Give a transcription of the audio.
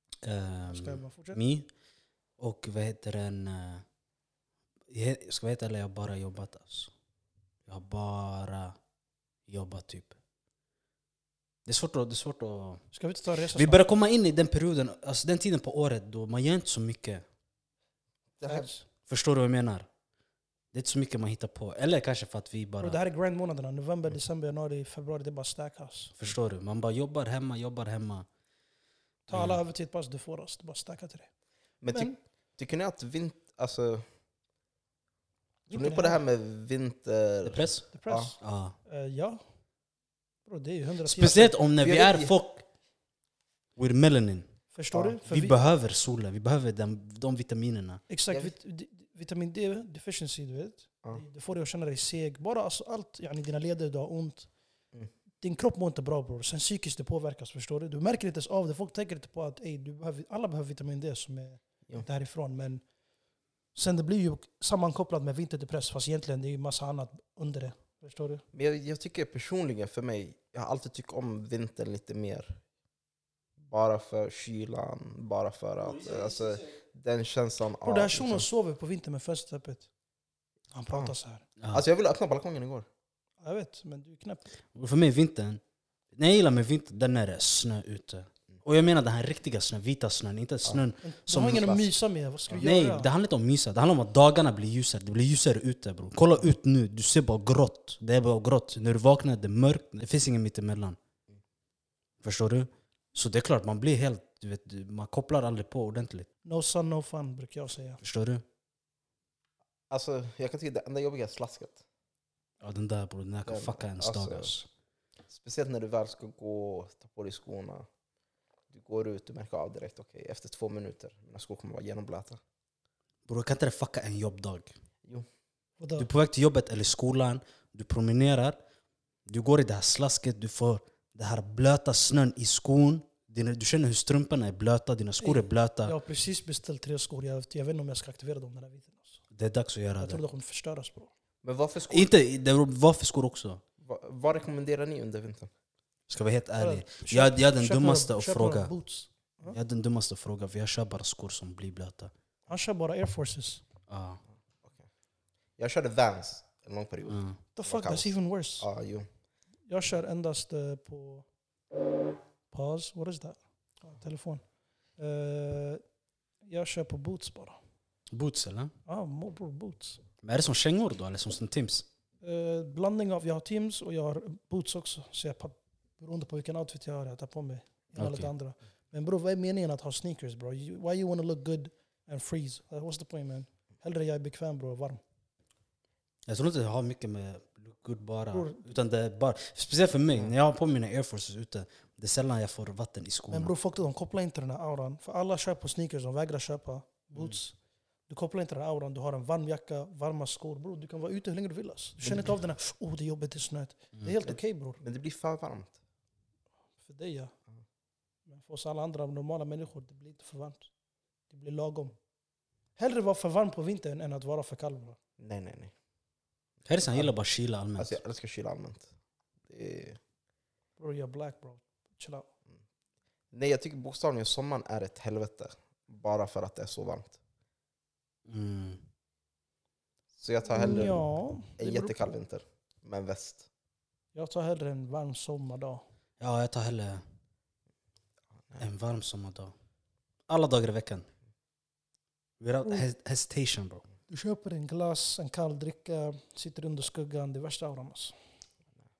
Ehm, Ska jag bara fortsätta? Mi. Och vad heter den? eh, Jag jag ska vara helt ärlig, jag har bara jobbat alltså. Jag har bara jobbat typ. Det är svårt att... Det är svårt att Ska vi inte ta en resa vi snart? börjar komma in i den perioden, alltså den tiden på året då man gör inte så mycket. Det här, Thanks. Förstår du vad jag menar? Det är inte så mycket man hittar på. Eller kanske för att vi bara... Bro, Det här är grand månaderna. Mm. November, december, januari, februari. Det är bara stackhouse. Förstår du? Man bara jobbar hemma, jobbar hemma. Ta Mm. alla övertidspass du får oss. Det är bara stacka till dig. men ty, Men- tycker ni att vinter... Alltså, tror ni Inte på det här med Det är vinter... press? Depress? Ja. Eh, ja. Bro, det är ju hundra Speciellt om när Typ- Vi vi har- är folk with melanin. Förstår Ja, du? För Vi vi- behöver solen, vi behöver den, de vitaminerna. Exakt, Jag vit, di- vitamin D deficiency, du vet. Ja. Det får dig att känna dig seg. Bara alltså allt, yani dina leder, du har ont. Mm. Din kropp mår inte bra bror. Sen psykiskt det påverkas, förstår du? Du märker inte ens av det. Folk tänker inte på att ey, du behöver, alla behöver vitamin D som är Ja. därifrån. Men sen det blir ju sammankopplat med vinterdepress, fast egentligen det är ju massa annat under det. Förstår du? Men jag, jag tycker personligen för mig, jag har alltid tyckt om vintern lite mer. Bara för kylan, bara för att... Alltså, den känslan Bror, den här liksom. shunon sover på vintern med fönstret öppet. Han pratar Fan. så här. Ja. Alltså jag ville öppna balkongen igår. Jag vet, men du är knäpp. Och För mig är vintern, när jag gillar med vintern, den när det är snö ute. Och jag menar den här riktiga snön, vita snön, inte snön. Du Som har ingen att fast- mysa med. Vad ska du Nej, göra? det handlar inte om mysa. Det handlar om att dagarna blir ljusare. Det blir ljusare ute bro. Kolla ut nu, du ser bara grått. Det är bara grått. När du vaknar det är mörkt, det finns inget mittemellan. Förstår du? Så det är klart, man blir helt, du vet, du- man kopplar aldrig på ordentligt. No sun, no fun, brukar jag säga. Förstår du? Alltså jag kan tycka det enda jobbiga är slasket. Ja den där bror, den där kan Den- fucka ens alltså. dag alltså. Speciellt när du väl ska gå, ta på dig skorna. Du går ut, du märker av direkt, okej efter två minuter, mina skor kommer vara genomblöta. Bror kan inte det fucka en jobbdag? Vadå? Du är på väg till jobbet eller skolan, du promenerar, du går i det här slasket, du får den här blöta snön i skon. Dina- Du känner hur strumporna är blöta, dina skor är blöta. Jag har precis beställt tre skor. Jag, jag vet inte om jag ska aktivera dem den här vintern. Alltså. Det är dags att göra Jag tror det. de kommer förstöras bro. Men vad för skor, Inte, det var för skor också. vad, vad rekommenderar ni under vintern? Ska vara helt ärlig. Köp- Jag, jag är den köp dummaste några- att köp några fråga. Boots. Jag är den dummaste att fråga, för jag kör bara skor som blir blöta. Han kör bara air forces. Ja. Jag körde Vans en lång period. Mm. The fuck, kaos. that's even worse. Ja, jo. Jag kör endast eh, på... Pause, what is that? Ja, telefon. Eh, jag kör på boots bara. Boots eller? Ah, mo- bro, boots. Men är det som kängor då, eller som, som Tims? Eh, blandning av, jag har Teams och jag har boots också. Så jag, pa- beroende på vilken outfit jag har, jag tar på mig ena eller det Okej. andra. Men bror, vad är meningen att ha sneakers bro? You, why you wanna look good and freeze? Like, what's the point man? Hellre jag är bekväm bror, varm. Jag tror inte det har mycket med look good bara. Bror. Utan det är bara, speciellt för mig, när jag har på mina air forces ute, det är sällan jag får vatten i Men skorna. bror, folk de kopplar inte den här auran. För alla köper sneakers, de vägrar köpa boots. Du kopplar inte den här auran, du har en varm jacka, varma skor. Bror, du kan vara ute hur länge du vill. Alltså. Du känner inte av den här, oh det är jobbigt, det är snöigt. Det är helt okej bror. Men det blir för varmt. För dig ja. Men för oss alla andra normala människor, det blir inte för varmt. Det blir lagom. Hellre vara för varm på vintern än att vara för kall. bro. Nej, nej, nej. Harris han gillar bara kyla allmänt. Alltså jag älskar kyla allmänt. Det är... Bro, you're black bro. Chill out. Nej, jag tycker bokstavligen sommaren är ett helvete. Bara för att det är så varmt. Mm. Så jag tar hellre Ja, det en beror jättekall på. vinter med en väst. Jag tar hellre en varm sommardag. Ja, jag tar hellre en varm sommardag. Alla dagar i veckan. Without Mm. hes- hesitation bro. Du köper en glass, en kall dricka, sitter under skuggan. Det är värsta auran alltså.